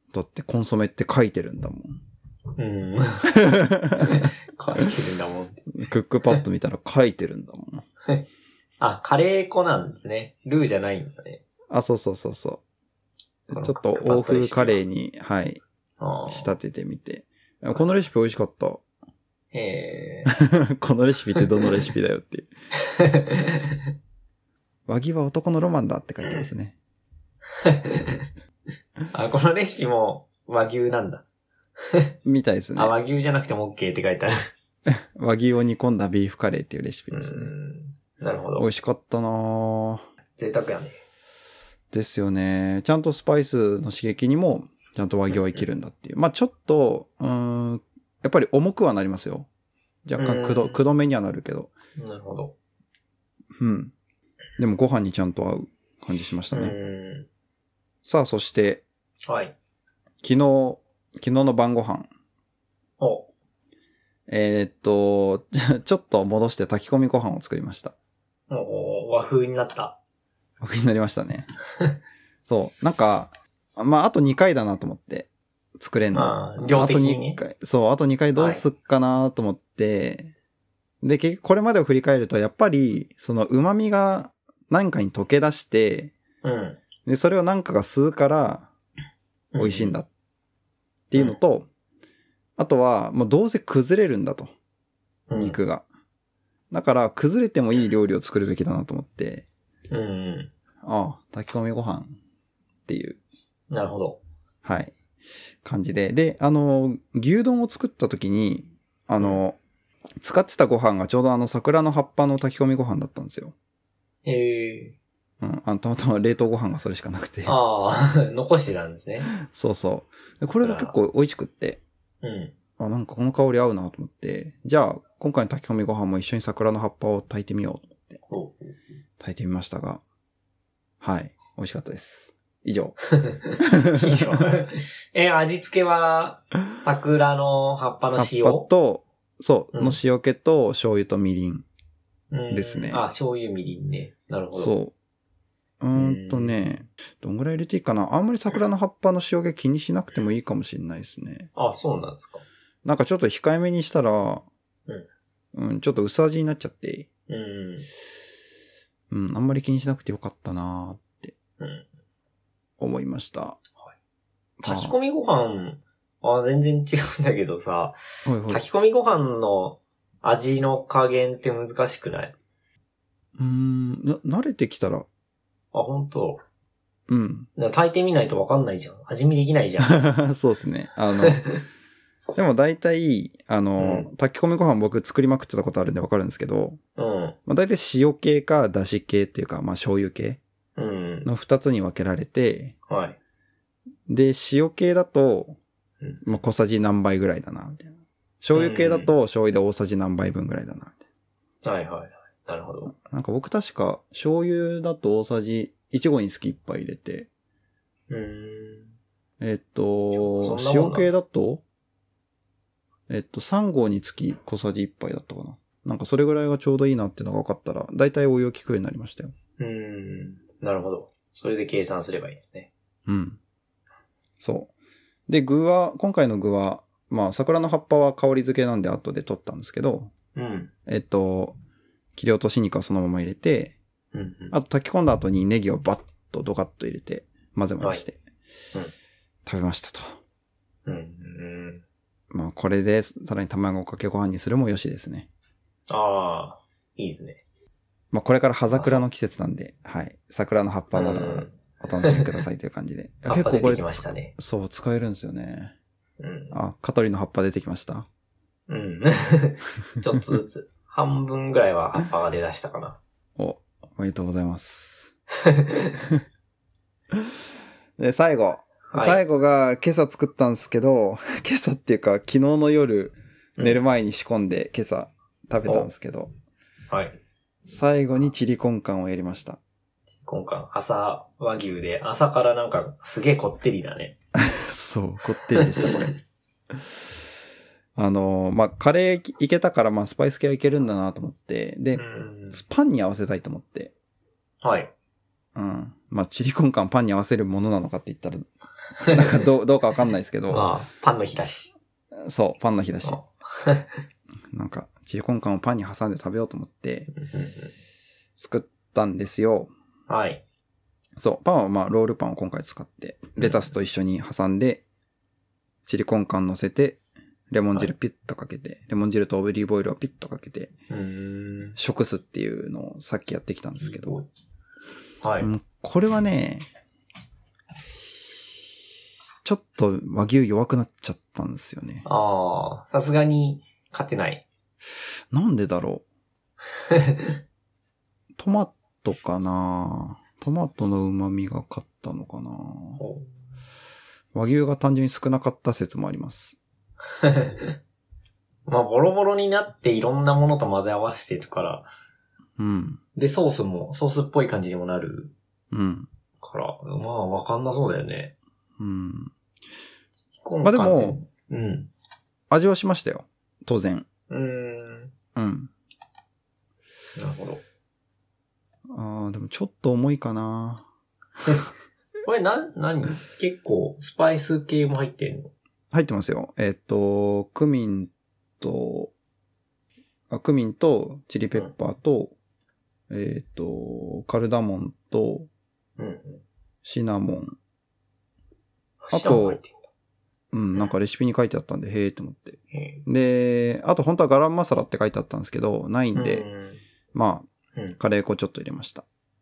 だってコンソメって書いてるんだも ん。うん。書いてるんだもん。クックパッド見たら書いてるんだもん。あ、カレー粉なんですね。ルーじゃないんだね。あ、そうそうそうそうこ。のちょっクッとクパッド欧風カレーに、はい、あー仕立ててみて。このレシピ美味しかった。 へえ。このレシピってどのレシピだよっていう。 和牛は男のロマンだって書いてますね。 あ、このレシピも和牛なんだ。みたいですねあ、。和牛じゃなくても OK って書いてある。和牛を煮込んだビーフカレーっていうレシピですね。うんなるほ美ど味。しかったなぁ。贅沢やね。ですよね。ちゃんとスパイスの刺激にも、ちゃんと和牛は生きるんだっていう。まあちょっと、うーん、やっぱり重くはなりますよ。若うん干くど、くどめにはなるけど。なるほど。うん。でもご飯にちゃんと合う感じしましたね。うさあ、そして、ん。はい。昨日、昨日の晩ご飯。お、えーっと、 ちょちょっと戻して炊き込みご飯を作りました。お和風になった。僕になりました ね。そう。なんか、まあ、あと2回だなと思って、作れんの。まあ量的にねあと2回、そう、あと2回どうすっかなと思って、で、結局これまでを振り返ると、やっぱり、その旨味が何かに溶け出して、うん。で、それを何かが吸うから、美味しいんだ。っていうのと、あとは、もうどうせ崩れるんだと、うん。肉が。だから、崩れてもいい料理を作るべきだなと思って、うんうああ、炊き込みご飯っていうん。なるほど。はい。感じで。で、あの、牛丼を作った時に、あの、使ってたご飯がちょうどあの桜の葉っぱの炊き込みご飯だったんですよ。へえ。うん。あの、たまたま冷凍ご飯がそれしかなくて。ああ、 残してたんですね。そうそう。でこれが結構美味しくって。うん。あ、なんかこの香り合うなと思って。じゃあ、今回の炊き込みご飯も一緒に桜の葉っぱを炊いてみようと思って。こう炊いてみましたが。はい。美味しかったです。以上。 以 上 え、味付けは、桜の葉っぱの葉っ塩ぱと、そう、うんの塩気と醤油とみりん。うんですねあ、醤油みりんね。なるほど。そう。うーんとね、どんぐらい入れていいかな。あんまり桜の葉っぱの塩気気にしなくてもいいかもしれないですね。あ、そうなんですか。なんかちょっと控えめにしたら、うん、ちょっと薄味になっちゃって、うん。うん、あんまり気にしなくてよかったなーってうん。思いました。炊き込みご飯、あ、全然違うんだけどさ、ほいほい。炊き込みご飯の味の加減って難しくないうーん、な慣れてきたら、あ、本当うん。 だから炊いてみないとわかんないじゃん。味見できないじゃん。そうですね。あ の、でも大体、あの、炊き込みご飯僕作りまくってたことあるんでわかるんですけど、うん。まあ、大体塩系か出汁系っていうか、まあ醤油系うん。の二つに分けられて、はい。で、塩系だとうん、まあ、小さじ何倍ぐらいだな、みたいな。醤油系だと醤油で大さじ何杯分ぐらいだな、みたいはいはいはい。なるほど。な。なんか僕確か醤油だと大さじ1合につき1杯入れて、うーん。えっとそん、なもん塩な系だと、えっと、3合につき小さじ1杯だったかな。なんかそれぐらいがちょうどいいなっていうのが分かったら、だいたい応用効くようになりましたよ。うーん。なるほど。それで計算すればいいですね。うん。そう。で、具は、今回の具は、まあ、桜の葉っぱは香り付けなんで後で取ったんですけど、うん。えっと、切り落とし肉はそのまま入れて、うん、うん。あと炊き込んだ後にネギをバッとドカッと入れて、混ぜ混ぜして、はいうん食べましたと。うん。うん。まあ、これで、さらに卵かけご飯にするもよしですね。ああ、いいですね。まあ、これから葉桜の季節なんで、はい。桜の葉っぱはまだまうだんお楽しみくださいという感じで。葉っぱ出てきましたね。そう、使えるんですよね。うん。あ、カトリの葉っぱ出てきました。うん。 ちょっとずつ。半分ぐらいは葉っぱが出だしたかな。お、おめでとうござい ます。で、最後。はい最後が今朝作ったんですけど、 今朝っていうか昨日の夜うん寝る前に仕込んで今朝食べたんですけど、はい。最後にチリコンカンをやりました。今回、朝和牛で、朝からなんかすげえこってりだね。そう、こってりでした、これ。あのー、まあ、カレーいけたから、まあ、スパイス系はいけるんだなと思って、でう、ん。パンに合わせたいと思って、はい。うん。まあ、チリコンカンパンに合わせるものなのかって言ったら、なんか どう、どうかわかんないですけど、まあ、パンの日だし。そう、パンの日だし。あなんか、チリコンカンをパンに挟んで食べようと思ってうんうんうん作ったんですよ。はい。そう、パンはまあ、ロールパンを今回使って、レタスと一緒に挟んで、チリコンカン乗せて、レモン汁ピュッとかけて、レモン汁とオリーブオイルをピュッとかけて、うーん。食すっていうのをさっきやってきたんですけど、はい。うんこれはね、ちょっと和牛弱くなっちゃったんですよね。ああ、さすがに勝てない。 なんでだろう。トマトかなトマトの旨味が勝ったのかなほ和牛が単純に少なかった説もあります。うまあ、ボロボロになっていろんなものと混ぜ合わせてるから、うん。で、ソースも、ソースっぽい感じにもなるうん。から、まあ、わかんなそうだよね。うん。今まあでも回って、うん。味はしましたよ。当然。うーん。うん。なるほど。ああ、でもちょっと重いかな これな、何結構、スパイス系も入ってんの入ってますよ。えっ、と、クミンと、あ、クミンと、チリペッパーと、えっ、と、カルダモンと、うんうん。シナモン。と下も入ってんだうん、なんかレシピに書いてあったんで、へえって思って。へで、あと本当はガラムマサラって書いてあったんですけど、ないえんで、うんまあ、うんカレー粉ちょっと入れました。